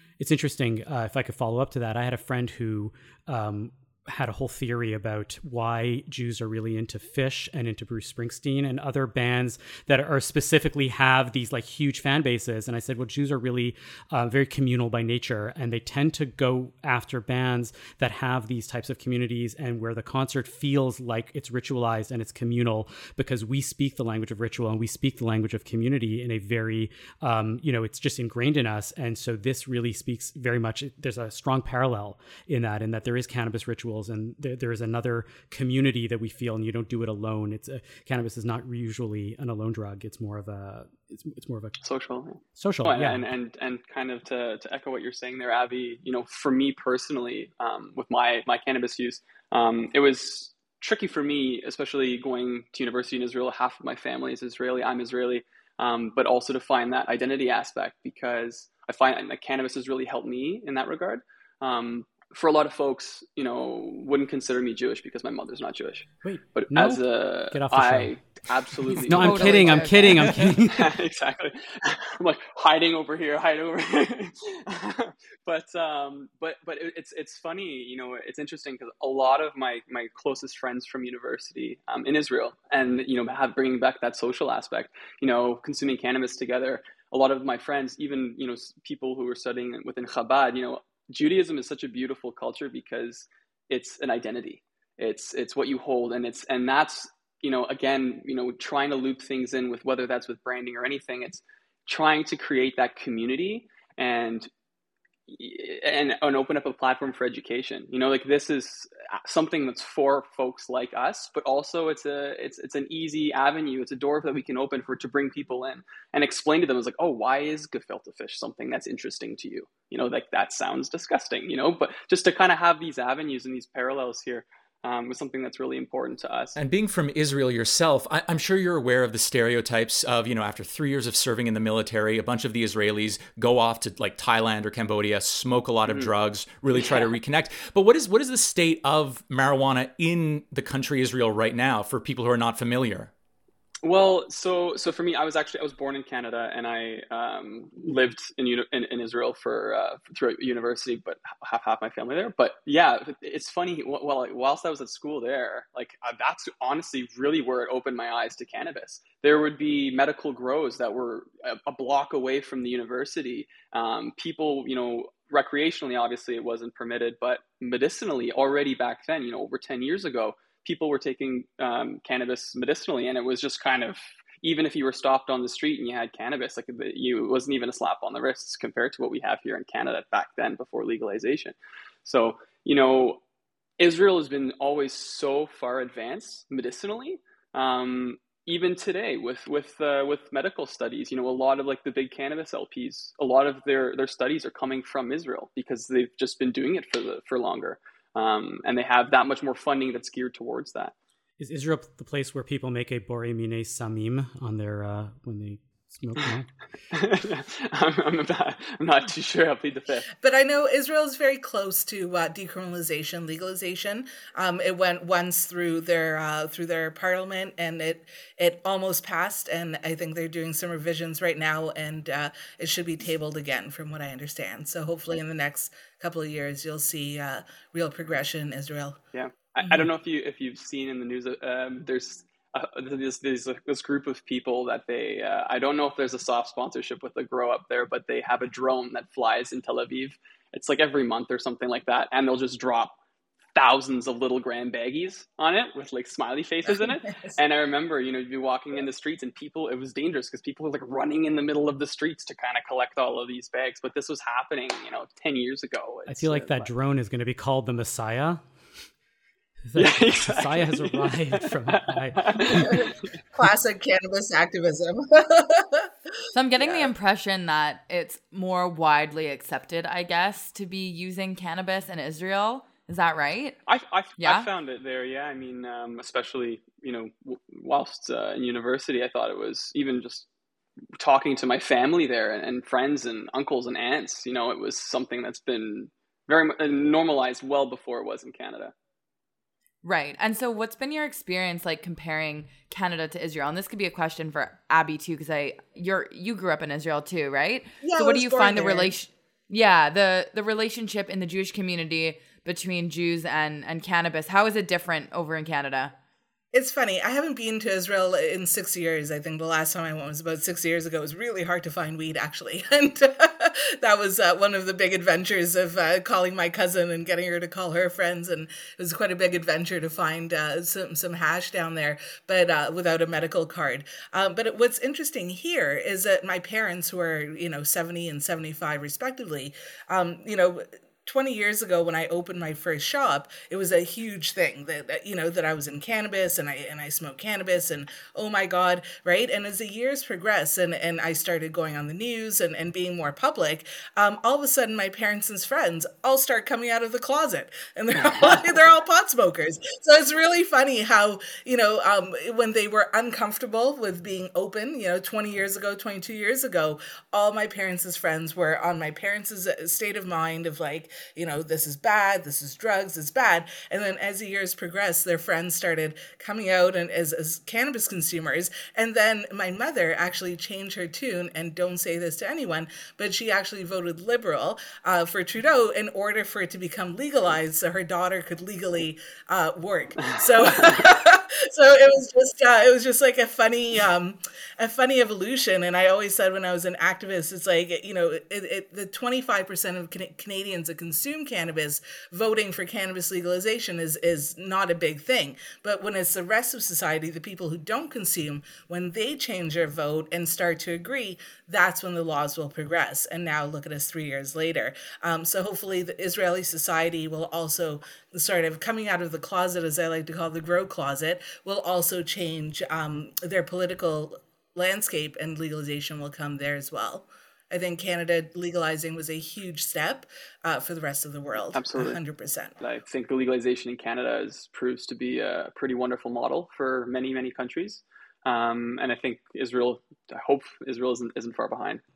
it's interesting uh, if i could follow up to that i had a friend who um, had a whole theory about why Jews are really into Phish and into Bruce Springsteen and other bands that are specifically have these like huge fan bases. And I said, well, Jews are really uh, very communal by nature, and they tend to go after bands that have these types of communities and where the concert feels like it's ritualized and it's communal because we speak the language of ritual and we speak the language of community in a very, um, you know, it's just ingrained in us. And so this really speaks very much. There's a strong parallel in that, in that there is cannabis ritual and there, there is another community that we feel and you don't do it alone it's a, cannabis is not usually an alone drug it's more of a it's, it's more of a social social oh, yeah and, and and kind of to, to echo what you're saying there abby you know for me personally um, with my my cannabis use um, it was tricky for me, especially going to university in Israel. Half of my family is Israeli. I'm Israeli, um, but also to find that identity aspect because I find that cannabis has really helped me in that regard. Um, for a lot of folks, you know, wouldn't consider me Jewish because my mother's not Jewish. Wait, but no? as a, Get off the I show. absolutely. No, I'm kidding. I'm kidding. I'm kidding. exactly. I'm like hiding over here, hide over here. but um, but but it, it's it's funny, you know, it's interesting because a lot of my my closest friends from university um, in Israel, and you know, have bringing back that social aspect, you know, consuming cannabis together. A lot of my friends, even you know, people who were studying within Chabad, you know, Judaism is such a beautiful culture because it's an identity. It's it's what you hold, and it's and that's you know again you know trying to loop things in with whether that's with branding or anything. It's trying to create that community and and, and open up a platform for education. You know, like this is uh, something that's for folks like us, but also it's a it's it's an easy avenue. It's a door that we can open for to bring people in and explain to them as like, oh, why is gefilte fish something that's interesting to you? You know, like that sounds disgusting. You know, but just to kind of have these avenues and these parallels here um, was something that's really important to us. And being from Israel yourself, I- I'm sure you're aware of the stereotypes of, you know, after three years of serving in the military, a bunch of the Israelis go off to like Thailand or Cambodia, smoke a lot of drugs, really try to reconnect. But what is what is the state of marijuana in the country Israel right now for people who are not familiar? Well, so so for me, I was actually I was born in Canada and I um, lived in, in in Israel for uh, university, but half half my family there. But yeah, it's funny. Well, whilst I was at school there, like uh, that's honestly really where it opened my eyes to cannabis. There would be medical grows that were a, a block away from the university. Um, people, you know, recreationally, obviously, it wasn't permitted, but medicinally, already back then, you know, over ten years ago people were taking um, cannabis medicinally, and it was just kind of even if you were stopped on the street and you had cannabis, like you it wasn't even a slap on the wrists compared to what we have here in Canada back then before legalization. So you know, Israel has been always so far advanced medicinally. Um, even today, with with uh, with medical studies, you know, a lot of like the big cannabis LPs, a lot of their their studies are coming from Israel because they've just been doing it for the for longer um, and they have that much more funding that's geared towards that. Is Israel the place where people make a borei minei besamim on their uh, when they smoke? No? I'm, I'm, not, I'm, not, too sure. I'll plead the fifth. But I know Israel is very close to uh, decriminalization, legalization. Um, it went once through their uh, through their parliament, and it it almost passed. And I think they're doing some revisions right now, and uh, it should be tabled again, from what I understand. So hopefully, in the next couple of years, you'll see uh, real progression in Israel. Yeah, I, I, don't know if you if you've seen in the news. Um, there's uh, this, this this group of people that they uh, I don't know if there's a soft sponsorship with the grow up there, but they have a drone that flies in Tel Aviv. It's like every month or something like that, and they'll just drop thousands of little grand baggies on it with like smiley faces in it. And I remember, you know, you'd be walking in the streets and people, it was dangerous because people were like running in the middle of the streets to kind of collect all of these bags. But this was happening, you know, 10 years ago. It's, I feel like uh, that drone is going to be called the Messiah. The yeah, exactly. Messiah has arrived from classic cannabis activism. so I'm getting yeah. the impression that it's more widely accepted, I guess, to be using cannabis in Israel. Is that right? I, I, yeah? I found it there. Yeah, I mean, um, especially you know, w- whilst uh, in university, I thought it was even just talking to my family there and, and, friends and uncles and aunts. You know, it was something that's been very normalized well before it was in Canada. Right. And so what's been your experience like comparing Canada to Israel? And this could be a question for Abby too cuz I you're you grew up in Israel too, right? Yeah, so what do you find there. the relation Yeah, the the relationship in the Jewish community between Jews and and cannabis. How is it different over in Canada? It's funny. I haven't been to Israel in six years. I think the last time I went was about six years ago. It was really hard to find weed, actually, and that was uh, one of the big adventures of uh, calling my cousin and getting her to call her friends. And it was quite a big adventure to find uh, some some hash down there, but uh, without a medical card. Um, but what's interesting here is that my parents, who are you know seventy and seventy five respectively, um, you know 20 years ago when I opened my first shop, it was a huge thing that, that, you know that I was in cannabis and I and I smoked cannabis and oh my god, right? And as the years progressed and and I started going on the news and and being more public, um, all of a sudden my parents and friends all start coming out of the closet and they're all, they're all pot smokers. So it's really funny how you know um, when they were uncomfortable with being open, you know, 20 years ago, 22 years ago, all my parents' friends were on my parents' state of mind of like you know, this is bad, this is drugs, it's bad. And then as the years progressed, their friends started coming out and as, as cannabis consumers. And then my mother actually changed her tune and don't say this to anyone, but she actually voted liberal uh, for Trudeau in order for it to become legalized so her daughter could legally uh, work. So so it was just uh, it was just like a funny um, a funny evolution. And I always said when I was an activist, it's like you know it, it, the twenty five percent of Can- Canadians that consume cannabis voting for cannabis legalization is is not a big thing. But when it's the rest of society, the people who don't consume, when they change their vote and start to agree, that's when the laws will progress. And now look at us three years later. Um, so hopefully the Israeli society will also sort of coming out of the closet, as I like to call the grow closet, will also change um, their political landscape and legalization will come there as well. I think Canada legalizing was a huge step uh, for the rest of the world. Absolutely. 100%. I think the legalization in Canada is, proves to be a pretty wonderful model for many, many countries. Um, and I think Israel, I hope Israel isn't, isn't far behind